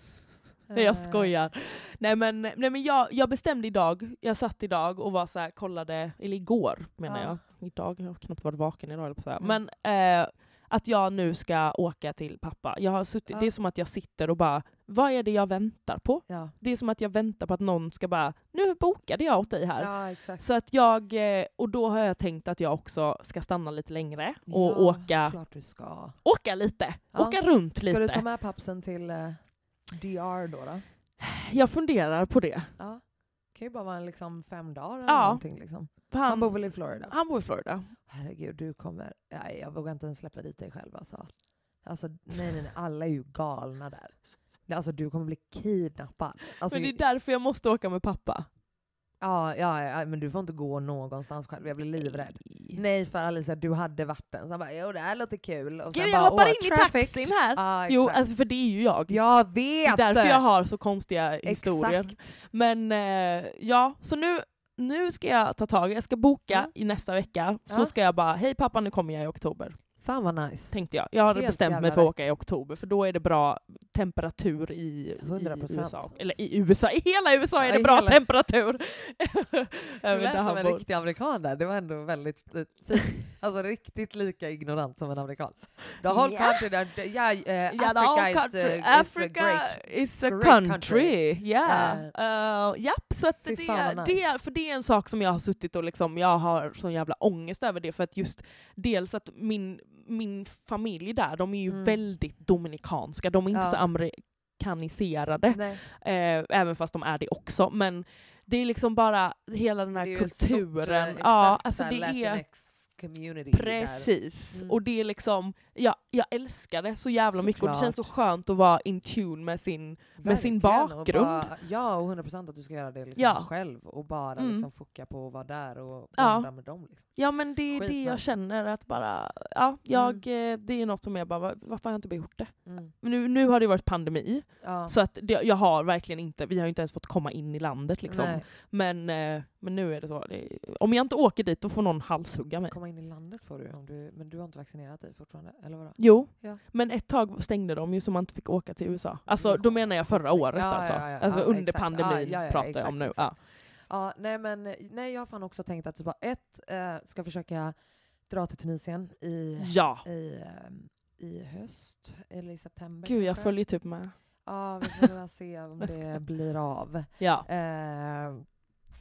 Nej jag Eh, skojar. Nej men, nej, men jag, jag bestämde idag, jag satt idag och var så här, kollade, eller igår menar Ja. jag. Idag, jag har knappt varit vaken idag på så här. Mm. Men eh, att jag nu ska åka till pappa. Jag har suttit, Ja. Det är som att jag sitter och bara, vad är det jag väntar på? Eh, Ja, Det är som att jag väntar på att någon ska bara, nu bokade jag åt dig här. ja exakt. Så att jag, eh, och då har jag tänkt att jag också ska stanna lite längre och ja, åka, Klart du ska. åka lite, Ja. åka runt Ska du ta lite. med pappsen till eh, DR då? då? Jag funderar på det. Ja. Det kan ju bara vara en, liksom fem dagar eller Ja. någonting. Liksom. För Han bor väl i Florida? Alltså, Han bor i Florida. Herregud, du kommer... Nej, jag vågar inte ens släppa dit dig själv alltså. Alltså nej, nej, nej. Alla är ju galna där. Alltså du kommer bli kidnappad. Alltså, Men det är därför jag måste åka med pappa. ja, ja, ja, men du får inte gå någonstans själv. Jag blir livrädd. Nej för Alicia, du hade varit den. Så han bara jo det här låter kul. Och sen Gud, jag bara, hoppar "Åh, in i traffic." taxin här. Ja, exakt. jo, alltså, för det är ju jag. jag det är vet! därför jag har så konstiga historier. Exakt. Men eh, ja, så nu, nu ska jag ta tag i Jag ska boka Ja. i nästa vecka. Så Ja. ska jag bara, hej pappa nu kommer jag i oktober. Fan vad nice. Tänkte jag. Jag hade Helt bestämt mig jävla för att rätt. åka i oktober för då är det bra temperatur i, i 100%. USA. Eller i USA, i hela USA är Ja, det i bra hela- temperatur. Du lät där som han en bor. riktig amerikan där. Det var ändå väldigt eh, fint. Alltså riktigt lika ignorant som en amerikan. The whole Ja. country där, the- yeah, eh, Yeah, the Africa whole is, country. eh, is a Africa great. is a great country. country. Yeah. Uh, japp, så att Fy det, fan vad nice. det, för det är en sak som jag har suttit och liksom, jag har sån jävla ångest över det för att just dels att min, min familj där, de är ju Mm. väldigt dominikanska, de är inte Ja. så amerikaniserade. Nej, Eh, även fast de är det också. Men det är liksom bara hela den här det är ju ett stort, eh, kulturen. exakt ja, alltså såhär det är Latinx community där. Precis. Mm. Och det är liksom, ja, jag älskar det så jävla mycket och det känns så Såklart. skönt att vara in tune med sin... med sin Verkligen, och bakgrund. Bara, ja, och 100 procent att du ska göra det liksom Ja. själv och bara Mm. liksom foka på att vara där och Ja. bonda med dem. Liksom. Ja men det är det Skitnice. jag känner att bara, ja, jag, eh, det är något som jag bara, "Va- varför har jag inte bara gjort det? Mm. Men nu, nu har det varit pandemi, Ja. så att det, jag har verkligen inte, vi har ju inte ens fått komma in i landet liksom. Nej, Men, eh, men nu är det så, det, om jag inte åker dit då får någon halshugga mig. komma in i landet får du, om du, men du har inte vaccinerat dig fortfarande? Eller vadå? Jo, Ja. men ett tag stängde de ju så man inte fick åka till USA. Alltså Mm. då menar jag förra året Ja, alltså. ja, ja, ja. alltså Ja, under exakt. pandemin Ja, ja, ja, pratar jag exakt, om nu. exakt. Ja, nej, men, nej, jag har fan också tänkt att typ bara ett, eh, ska försöka dra till Tunisien i, Ja. i, ehm, i höst, eller i september Gud, jag kanske. följer typ med. Ja, vi får väl se om Jag skojar. det blir av. Ja. Eh,